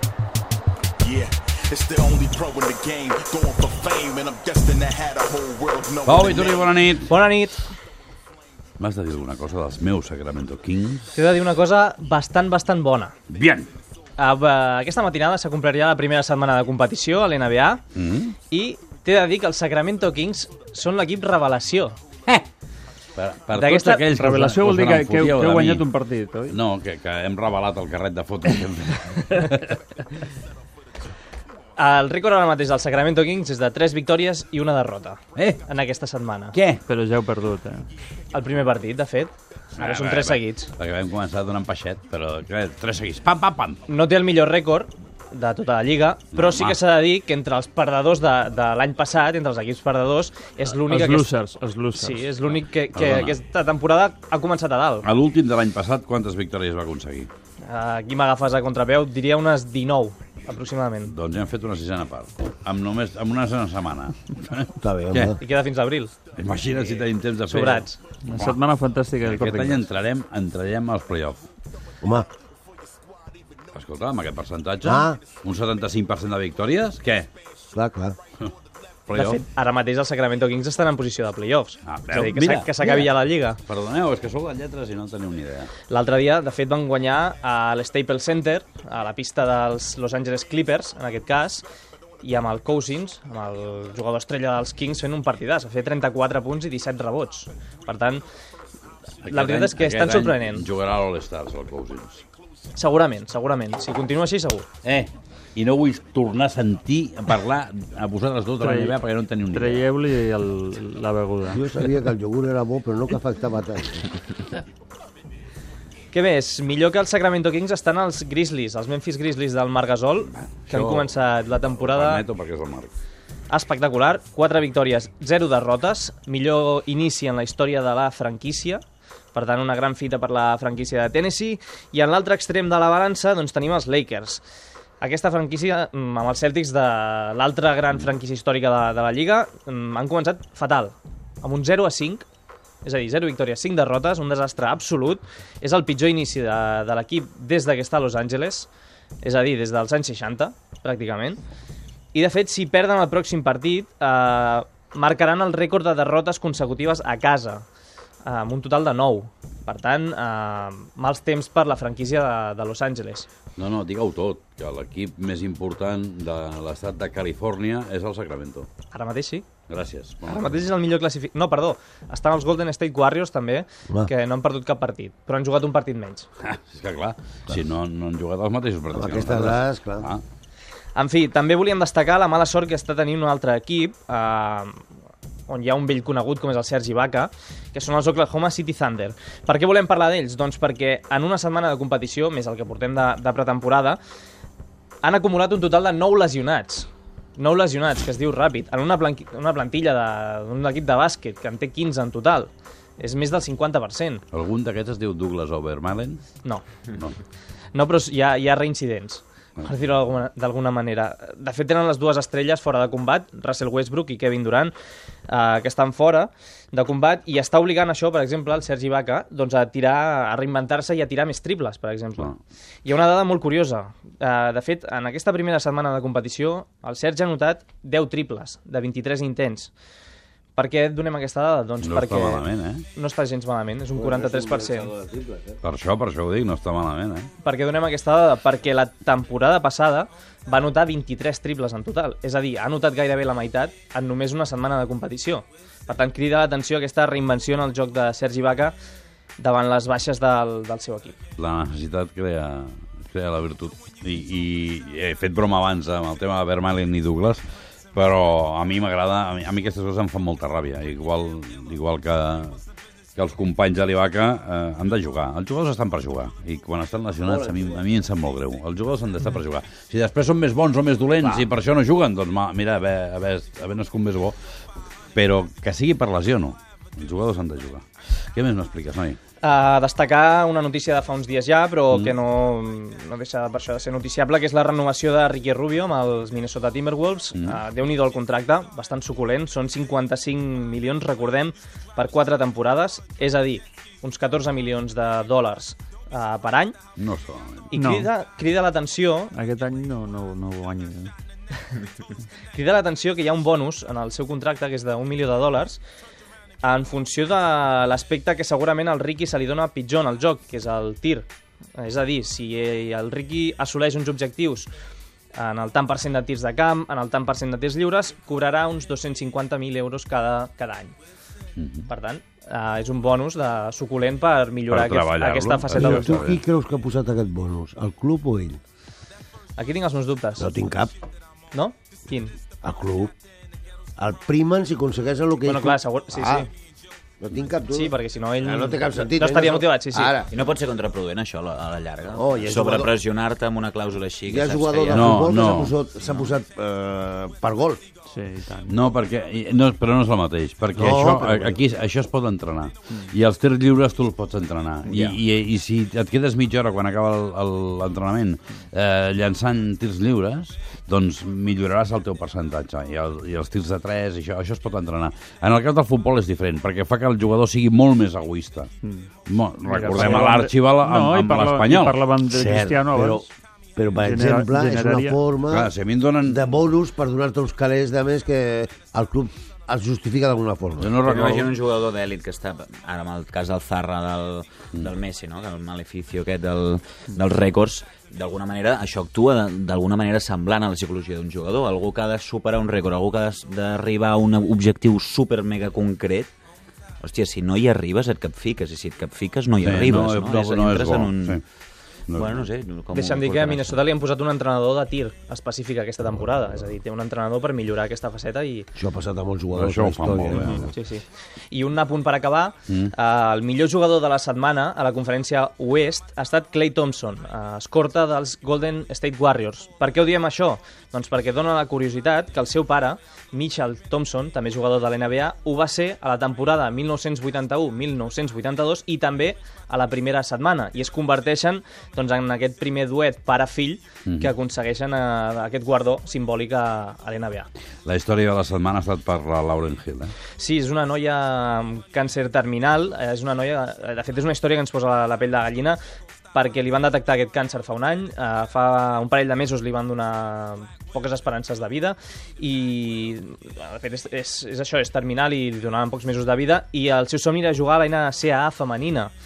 Yeah, it's the only pro in the game going for fame, and I'm destined to have the whole world know. Pau the Vituri, name. bona nit. Bona nit. M'has de dir alguna cosa dels meus Sacramento Kings? T'he de dir una cosa bastant, bastant bona. Bien. Ah, eh, Aquesta matinada s'ha complert ja la primera setmana de competició a l'NBA mm -hmm. i t'he de dir que els Sacramento Kings són l'equip revelació. Eh! Per, per tots D'aquesta aquells... que us- Revelació us vol dir que, que, n'enfotíeu que de heu guanyat mi. un partit, oi? No, que, que hem revelat el carret de fotos que hem fet. El rècord ara mateix del Sacramento Kings és de 3 victòries i una derrota Eh, en aquesta setmana. què? Però ja heu perdut, eh? El primer partit, de fet. Ara Ah, són va, 3 va. seguits. Perquè vam començar donant peixet, però clar, tres seguits. Pam, pam, pam. No té el millor rècord de tota la lliga, però sí Home. que s'ha de dir que entre els perdedors de, de l'any passat, entre els equips perdedors, Ah, és l'únic Els que... losers, els losers. Sí, és l'únic que, que Perdona. aquesta temporada ha començat a dalt. A l'últim de l'any passat, quantes victòries va aconseguir? Eh, Aquí m'agafes a contrapeu, diria unes 19, aproximadament. Doncs ja hem fet una sisena part. Amb només amb una setmana. Està bé, Què? home. I queda fins a abril, Imagina't si tenim temps de fer... sobrats. Una setmana fantàstica. del Aquest any Corinthians. entrarem, entrarem als playoffs. Home, Escolta, amb aquest percentatge, Ah. un 75% de victòries, què? clar, clar. De Playoff? fet, ara mateix el Sacramento Kings estan en posició de playoffs. Ah, és a dir, que mira, s'ha- que s'acabi mira. ja la Lliga. Perdoneu, és que sou de lletres i no en teniu ni idea. L'altre dia, de fet, van guanyar a l'Staples Center, a la pista dels Los Angeles Clippers, en aquest cas, i amb el Cousins, amb el jugador estrella dels Kings, fent un partidàs. Va fer 34 punts i 17 rebots. Per tant, la veritat és que és tan sorprenent. Jugarà a l'All-Stars, el Cousins. Segurament, segurament. Si continua així, segur. Eh, i no vull tornar a sentir a parlar a vosaltres dos de la Trei- NBA perquè no en teniu ni idea. Traieu-li el- la beguda. Jo sabia que el iogurt era bo, però no que afectava tant. Què més? Millor que els Sacramento Kings estan els Grizzlies, els Memphis Grizzlies del Marc Gasol, que han això- començat la temporada Permeto perquè és el Marc. espectacular. 4 victòries, 0 derrotes, millor inici en la història de la franquícia, per tant, una gran fita per la franquícia de Tennessee. I en l'altre extrem de la balança doncs, tenim els Lakers. Aquesta franquícia, mm, amb els Celtics de l'altra gran franquícia històrica de, de la Lliga, mm, han començat fatal, amb un 0 a 5, és a dir, 0 victòries, 5 derrotes, un desastre absolut. És el pitjor inici de, de l'equip des de que està a Los Angeles, és a dir, des dels anys 60, pràcticament. I, de fet, si perden el pròxim partit, eh, marcaran el rècord de derrotes consecutives a casa, eh, amb un total de 9. Per tant, eh, mals temps per la franquícia de, de Los Angeles. No, no, digue-ho tot, que l'equip més important de l'estat de Califòrnia és el Sacramento. Ara mateix sí. Gràcies. Ah, Bona Ara tarda. mateix és el millor classificat. No, perdó. Estan els Golden State Warriors, també, Home. que no han perdut cap partit, però han jugat un partit menys. Ah, és que clar, si no, no han jugat els mateixos partits. Amb que aquestes nosaltres. dades, clar. Ah, En fi, també volíem destacar la mala sort que està tenint un altre equip, eh, on hi ha un vell conegut com és el Sergi Baca, que són els Oklahoma City Thunder. Per què volem parlar d'ells? Doncs perquè en una setmana de competició, més el que portem de, de pretemporada, han acumulat un total de 9 lesionats. 9 lesionats, que es diu ràpid, en una, planqui, una plantilla de- d'un equip de bàsquet que en té 15 en total. És més del 50%. algun d'aquests es diu Douglas Overmalen? No, No. no, però hi ha, hi ha reincidents, Ah. per dir-ho d'alguna- d'alguna manera. De fet, tenen les dues estrelles fora de combat, Russell Westbrook i Kevin Durant, eh, que estan fora de combat, i està obligant això, per exemple, el Sergi Baca doncs, a tirar a reinventar-se i a tirar més triples, per exemple. Clar. Hi ha una dada molt curiosa. Eh, de fet, en aquesta primera setmana de competició, el Sergi ha notat 10 triples de 23 intents. Per què et donem aquesta dada? Doncs No perquè està malament, eh? no està gens malament, és un 43%. Per això, per això ho dic, no està malament, eh? Per què donem aquesta dada? Perquè la temporada passada va anotar 23 triples en total. És a dir, ha anotat gairebé la meitat en només una setmana de competició. Per tant, crida l'atenció aquesta reinvenció en el joc de Sergi Baca davant les baixes del, del seu equip. La necessitat crea, crea la virtut. I, I he fet broma abans amb el tema de Vermaelen i Douglas, però a mi m'agrada, a, mi- a mi aquestes coses em fan molta ràbia, igual, igual que, que els companys de l'Ivaca eh, han de jugar. Els jugadors estan per jugar, i quan estan lesionats a mi, a mi em sap molt greu. Els jugadors han d'estar per jugar. Si després són més bons o més dolents i per això no juguen, doncs ma, mira, a veure, a veure, a veure nascut més bo. Però que sigui per lesió, no. Els jugadors han de jugar. Què més m'expliques, noi? A destacar una notícia de fa uns dies ja, però mm. que no, no deixa per això de ser noticiable, que és la renovació de Ricky Rubio amb els Minnesota Timberwolves. Mm. Uh, Déu-n'hi-do el contracte, bastant suculent. Són 55 milions, recordem, per quatre temporades. És a dir, uns 14 milions de dòlars eh, per any No solament. i No. crida, crida l'atenció Aquest any no, no, no guanyo. eh? crida l'atenció que hi ha un bonus en el seu contracte que és d'un milió de dòlars en funció de l'aspecte que segurament al Ricky se li dona pitjor en el joc, que és el tir. És a dir, si eh, el Ricky assoleix uns objectius en el tant per cent de tirs de camp, en el tant per cent de tirs lliures, cobrarà uns 250.000 euros cada, cada any. Per tant, eh, és un bonus de suculent per millorar Per aquest, treballar-lo. aquesta faceta Allò del tu està joc. bé. qui creus que ha posat aquest bonus? El club o ell? Aquí tinc els meus dubtes. No tinc cap. No? Quin? El club. El primen, si aconsegueix el que... Bueno, ell- clar, segur- sí, ah, sí. No tinc cap dubte. Sí, perquè si no ell... Ah, no té cap sentit. No estaria ell motivat, sí, sí. Ara, I no pot ser contraproduent, això, a la- a la llarga. Oh, i és Sobrepressionar-te amb una clàusula així. hi ha saps jugador que de ja- No, futbol no. que s'ha posat, s'ha posat eh, per gol. Sí, i tant. No, perquè, i- no, però no és el mateix, perquè No, això, però- a- aquí es- això es pot entrenar, i els tirs lliures tu els pots entrenar, I, Ja. i, i si et quedes mitja hora quan acaba el- el- l'entrenament eh, llançant tirs lliures, doncs milloraràs el teu percentatge, i, el, i els tirs de 3, això, això es pot entrenar. En el cas del futbol és diferent, perquè fa que el jugador sigui molt més egoista. Mo- Recordem a parlàvem de- l'Arxival amb, No, i amb parla- l'Espanyol. i parlàvem de Cert, Cristiano però- abans. Però, per Genera- exemple, és generaria- una forma Clar, si a mi em donen... de bonus per donar-te uns calés de més que el club els justifica d'alguna Jo forma. no Però recordo... imagina un jugador d'èlit que està, ara amb el cas del Zarra, del, del Messi, no? del maleficio aquest, del, dels rècords, d'alguna manera això actua de- d'alguna manera semblant a la psicologia d'un jugador. Algú que ha de superar un rècord, algú que ha de- d'arribar a un objectiu super mega concret, hòstia, si no hi arribes et capfiques, i si et capfiques no hi Sí, arribes. no, no, No, és, no és entres bo, en un... sí. No és Bueno, bo. no sé, com ho Deixa'm dir que a portaràs. Minnesota li han posat un entrenador de tir específic aquesta temporada. És a dir, té un entrenador per millorar aquesta faceta i... Això ha passat a molts jugadors. Això ho de la fan història, molt bé. eh? Sí, sí. I un apunt per acabar. Mm. Eh, el millor jugador de la setmana a la conferència Oest ha estat Clay Thompson, eh, escorta dels Golden State Warriors. Per què ho diem això? Doncs perquè dona la curiositat que el seu pare, Mitchell Thompson, també jugador de l'NBA, ho va ser a la temporada 1981-1982 i també a la primera setmana. I es converteixen doncs, en aquest primer duet pare-fill mm. que aconsegueixen eh, aquest guardó simbòlic a, a l'NBA. La història de la setmana ha estat per la Lauren Hill, eh? Sí, és una noia amb càncer terminal, eh, és una noia... eh, De fet, és una història que ens posa la, la pell de gallina perquè li van detectar aquest càncer fa un any, eh, fa un parell de mesos li van donar poques esperances de vida i, de fet, és, és, és això, és terminal i li donaven pocs mesos de vida i el seu somni era jugar a la NCAA femenina.